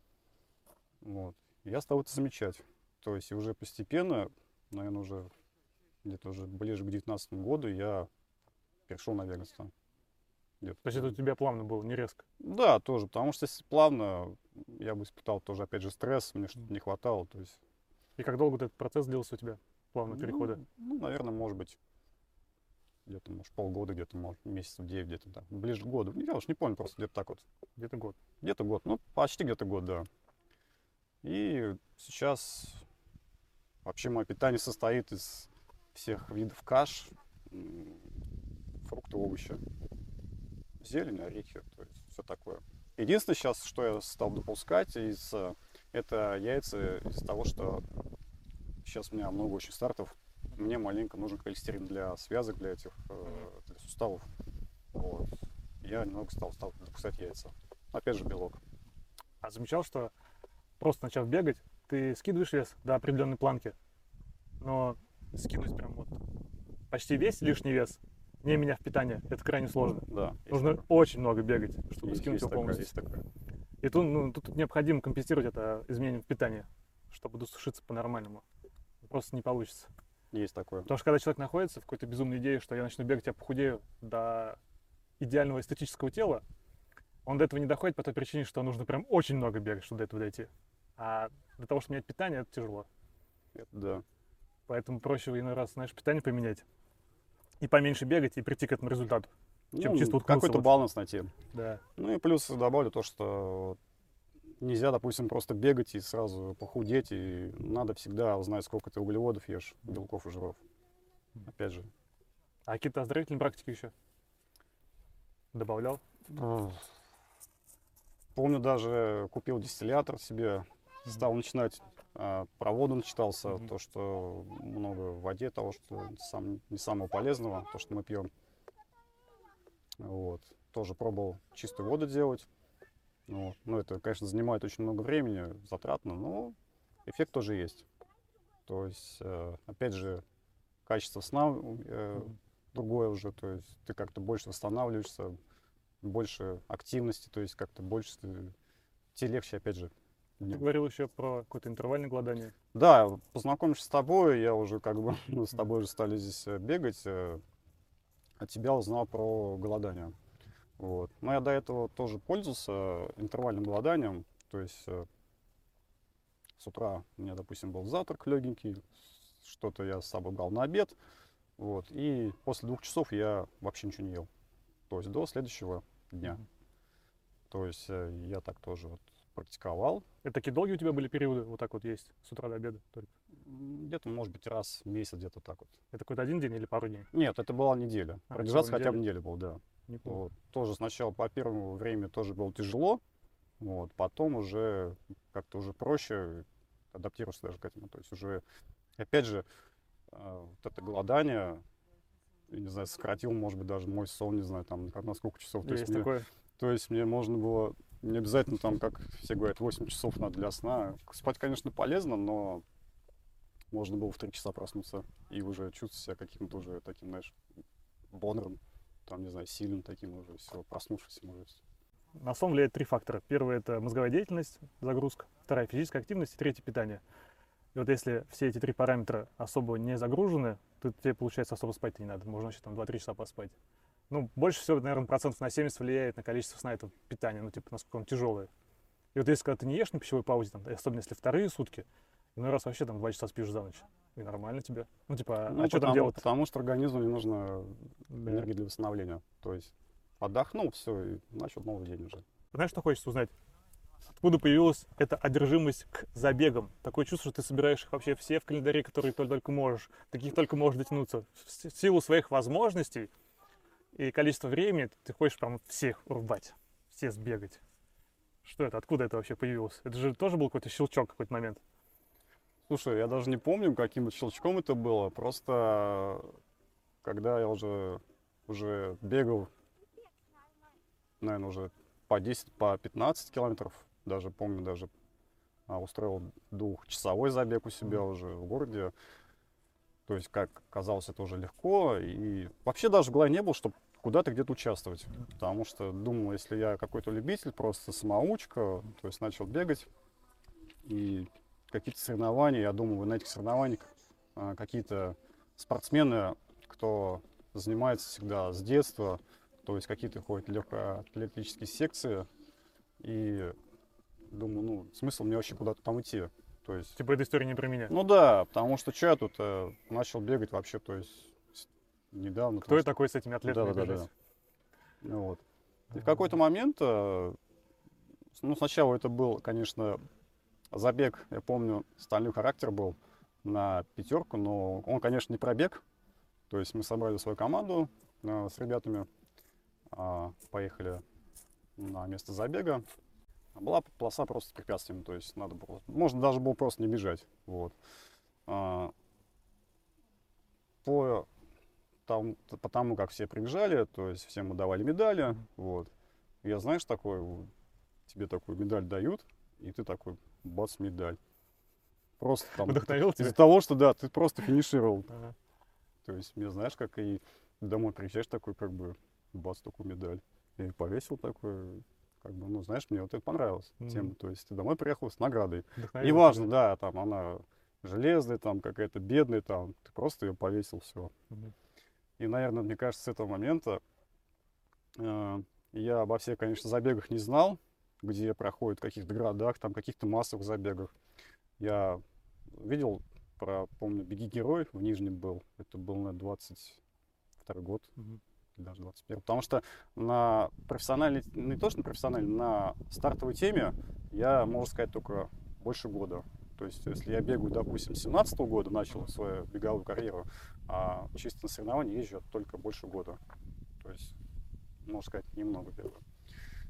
Вот. Я стал это замечать. То есть уже постепенно, наверное, уже где-то уже ближе к 19 году я перешел на веганство. То есть это у тебя плавно было, не резко. Да, тоже, потому что если плавно, я бы испытал тоже, опять же, стресс, мне что-то не хватало, то есть... И как долго этот процесс длился у тебя, плавного перехода? Ну, ну, наверное, может быть, где-то, может, полгода, где-то, может, месяцев 9, где-то так, ближе к году. Я уж не помню, просто где-то так вот. Где-то год. Где-то год, ну, почти где-то год, да. И сейчас вообще мое питание состоит из всех видов каш, фрукты, овощи, зелень, орехи, то есть все такое. Единственное сейчас, что я стал допускать, из, э, это яйца из того, что сейчас у меня много очень стартов, мне маленько нужен холестерин для связок, для этих, э, для суставов. Вот. Я немного стал, стал допускать яйца. Опять же, белок. А замечал, что просто начав бегать, ты скидываешь вес до определенной планки, но скинуть прям вот почти весь лишний вес, не меняв питание, это крайне сложно. Да. Нужно такое. очень много бегать, чтобы Есть- скинуть есть его полностью. есть такое. И тут, ну, тут необходимо компенсировать это изменением в питании, чтобы досушиться по-нормальному. Просто не получится. Есть такое. Потому что когда человек находится в какой-то безумной идее, что я начну бегать, я похудею до идеального эстетического тела, он до этого не доходит по той причине, что нужно прям очень много бегать, чтобы до этого дойти. А для того, чтобы менять питание, это тяжело. Да. Поэтому проще иной раз, знаешь, питание поменять. И поменьше бегать, и прийти к этому результату. Чем Ну, чисто уткнуться какой-то вот. баланс найти. Да. Ну и плюс добавлю то, что нельзя, допустим, просто бегать и сразу похудеть, и надо всегда знать, сколько ты углеводов ешь, белков и жиров. Опять же. А какие-то оздоровительные практики еще? Добавлял? Помню, даже купил дистиллятор себе, стал начинать, а, про воду начитался, Мгм. то, что много в воде, того, что сам, не самого полезного, то, что мы пьем. Вот. Тоже пробовал чистую воду делать. Вот. Ну, это, конечно, занимает очень много времени, затратно, но эффект тоже есть. То есть, э, опять же, качество сна э, другое уже, то есть ты как-то больше восстанавливаешься, больше активности, то есть как-то больше ты- тебе легче, опять же. Ты говорил еще про какое-то интервальное голодание. Да, познакомившись с тобой, я уже как бы мы с тобой же стали здесь э, бегать, э, от тебя узнал про голодание. Вот. Но я до этого тоже пользовался интервальным голоданием, то есть э, с утра у меня, допустим, был завтрак легенький, что-то я с собой брал на обед, вот, и после двух часов я вообще ничего не ел, то есть до следующего дня. То есть э, я так тоже вот практиковал. Это такие долгие у тебя были периоды, вот так вот есть, с утра до обеда только? Где-то, может быть, раз в месяц, где-то так вот. Это какой-то один день или пару дней? Нет, это была неделя. А, Продержаться хотя бы неделю был, да. Неплохо. Вот. Тоже сначала по первому времени тоже было тяжело, вот. потом уже как-то уже проще адаптироваться даже к этому. То есть уже, опять же, э, вот это голодание, я не знаю, сократил, может быть, даже мой сон, не знаю, там, на сколько часов. То есть есть, мне, такое. то есть мне можно было, не обязательно там, как все говорят, 8 часов надо для сна. Спать, конечно, полезно, но можно было в 3 часа проснуться и уже чувствовать себя каким-то уже таким, знаешь, бодрым, там, не знаю, сильным таким уже, все, проснувшимся уже. На сон влияет три фактора. Первый – это мозговая деятельность, загрузка. Вторая – физическая активность. И третий – питание. И вот если все эти три параметра особо не загружены, то тебе, получается, особо спать не надо. Можно вообще там 2-3 часа поспать. Ну, больше всего, наверное, процентов на 70 влияет на количество сна это питание, ну, типа, насколько он тяжелый. И вот если когда ты не ешь на пищевой паузе, там, особенно если вторые сутки, иной раз вообще там 2 часа спишь за ночь. И нормально тебе. Ну, типа, Ну, а что там потому, делать? потому что организму не нужно Да. энергии для восстановления. То есть отдохнул, все, и начал новый день уже. Знаешь, что хочется узнать? Откуда появилась эта одержимость к забегам? Такое чувство, что ты собираешь их вообще все в календаре, которые только, только можешь, таких только можешь дотянуться. В силу своих возможностей и количества времени ты хочешь прям всех урвать, все сбегать. Что это? Откуда это вообще появилось? Это же тоже был какой-то щелчок в какой-то момент. Слушай, я даже не помню, каким щелчком это было. Просто когда я уже, уже бегал, наверное, уже по 10, по 15 километров, даже помню, даже а, устроил двухчасовой забег у себя уже в городе. То есть, как казалось, это уже легко. И вообще даже в голове не было, чтобы куда-то где-то участвовать. Потому что думал, если я какой-то любитель, просто самоучка, то есть начал бегать. И какие-то соревнования, я думаю, на этих соревнованиях а, какие-то спортсмены, кто занимается всегда с детства, то есть какие-то ходят легкоатлетические секции, и думаю, ну, смысл мне вообще куда-то там идти. То есть, Типа эта история не про меня. ну да, потому что что я тут э, начал бегать вообще, то есть недавно. Кто я потому такой с этими атлетами Да-да-да-да. бежать? что- ну вот. И в какой-то момент, э, ну, сначала это был, конечно, забег, я помню, стальной характер был на пятерку, но он, конечно, не пробег. То есть мы собрали свою команду э, с ребятами, а, поехали на место забега. Была полоса просто с препятствиями, то есть надо было, можно даже было просто не бежать, вот. А, По тому, по тому, как все прибежали, то есть всем мы давали медали, вот. Я, знаешь, такой, тебе такую медаль дают, и ты такой, бац, медаль. Просто там, Вдохновил тебя? из-за того, что, да, ты просто финишировал. Ага. То есть, мне, знаешь, как и домой приезжаешь такой, как бы, бац, такую медаль. И повесил такой, как бы, ну, знаешь, мне вот это понравилось. Мгм. Тема. То есть, ты домой приехал с наградой. Неважно, тебя? да, там она железная, там какая-то бедная, там, ты просто ее повесил, все. Мгм. И, наверное, мне кажется, с этого момента э, я обо всех, конечно, забегах не знал, где проходят в каких-то городах, там, каких-то массовых забегах. Я видел про, помню, «Беги, герой» в Нижнем был. Это был, на 22 год, Мгм. даже 21 Потому что на профессиональной, не то что на профессиональной, на стартовой теме я, можно сказать, только больше года. То есть, если я бегаю, допустим, с 17 года, начал свою беговую карьеру, а чисто на соревнования езжу только больше года. То есть, можно сказать, немного бегаю.